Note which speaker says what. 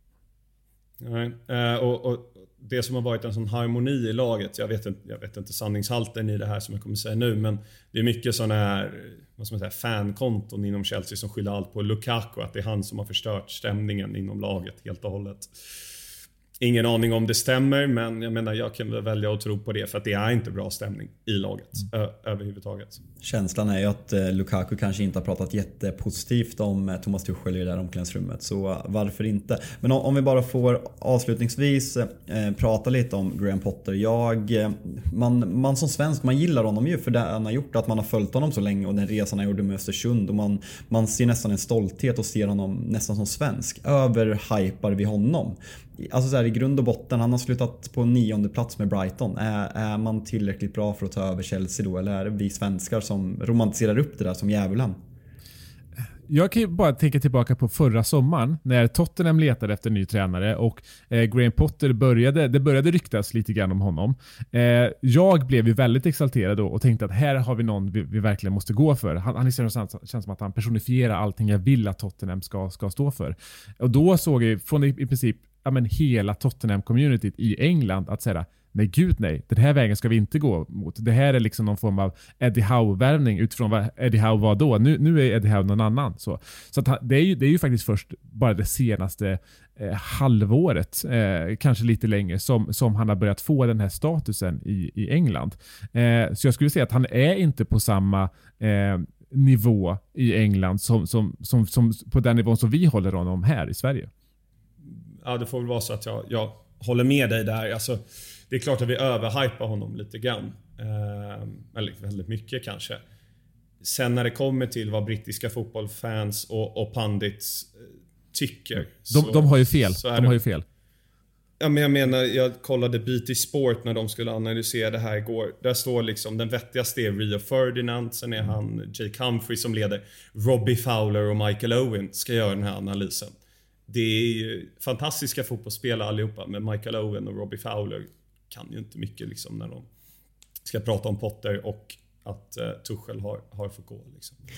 Speaker 1: Nej, eh, och, och det som har varit en sån harmoni i laget, jag vet, inte, jag vet inte sanningshalten i det här som jag kommer säga nu, men det är mycket sådana här vad ska man säga, fankonton inom Chelsea som skyller allt på Lukaku, att det är han som har förstört stämningen inom laget helt och hållet. Ingen aning om det stämmer, men jag menar jag kan väl välja att tro på det för att det är inte bra stämning i laget mm. överhuvudtaget.
Speaker 2: Känslan är ju att eh, Lukaku kanske inte har pratat jättepositivt om eh, Thomas Tuchel i det där omklädningsrummet, så varför inte? Men om, vi bara får avslutningsvis eh, prata lite om Graham Potter. Jag, man, man som svensk, man gillar honom ju för det han har gjort, att man har följt honom så länge och den resan han gjorde med Östersund och man, man ser nästan en stolthet och ser honom nästan som svensk. Överhypar vi honom? Alltså så här, i grund och botten, han har slutat på nionde plats med Brighton. Är, är man tillräckligt bra för att ta över Chelsea då? Eller är det vi svenskar som romantiserar upp det där som djävulen?
Speaker 3: Jag kan ju bara tänka tillbaka på förra sommaren när Tottenham letade efter en ny tränare och eh, Graham Potter började, det började ryktas lite grann om honom. Eh, jag blev ju väldigt exalterad då och tänkte att här har vi någon vi, vi verkligen måste gå för. Han, han känns, känns som att han personifierar allting jag vill att Tottenham ska, ska stå för. Och då såg jag från i, i princip ja, men hela Tottenham-communityt i England att säga nej gud nej, den här vägen ska vi inte gå mot. Det här är liksom någon form av Eddie Howe-värvning utifrån vad Eddie Howe var då. Nu, nu är Eddie Howe någon annan. Så, så att, det, är ju, det är ju faktiskt först bara det senaste eh, halvåret, eh, kanske lite längre, som, som han har börjat få den här statusen i, i England. Eh, så jag skulle säga att han är inte på samma eh, nivå i England som, som, som, som, på den nivån som vi håller honom här i Sverige
Speaker 1: ja, det får väl vara så att jag, jag håller med dig där. Alltså, det är klart att vi överhypar honom lite grann. Eh, eller väldigt mycket kanske. Sen när det kommer till vad brittiska fotbollsfans och, och pandits eh, tycker. De,
Speaker 3: så, de har ju fel. De det, har ju fel.
Speaker 1: Ja, men jag menar, jag kollade BT Sport när de skulle analysera det här igår. Där står liksom den vettigaste är Rio Ferdinand, sen är han Jake Humphrey som leder. Robbie Fowler och Michael Owen ska göra den här analysen det är ju fantastiska fotbollsspelare allihopa, men Michael Owen och Robbie Fowler kan ju inte mycket liksom när de ska prata om Potter och att eh, Tuchel har, har fått gå. Liksom.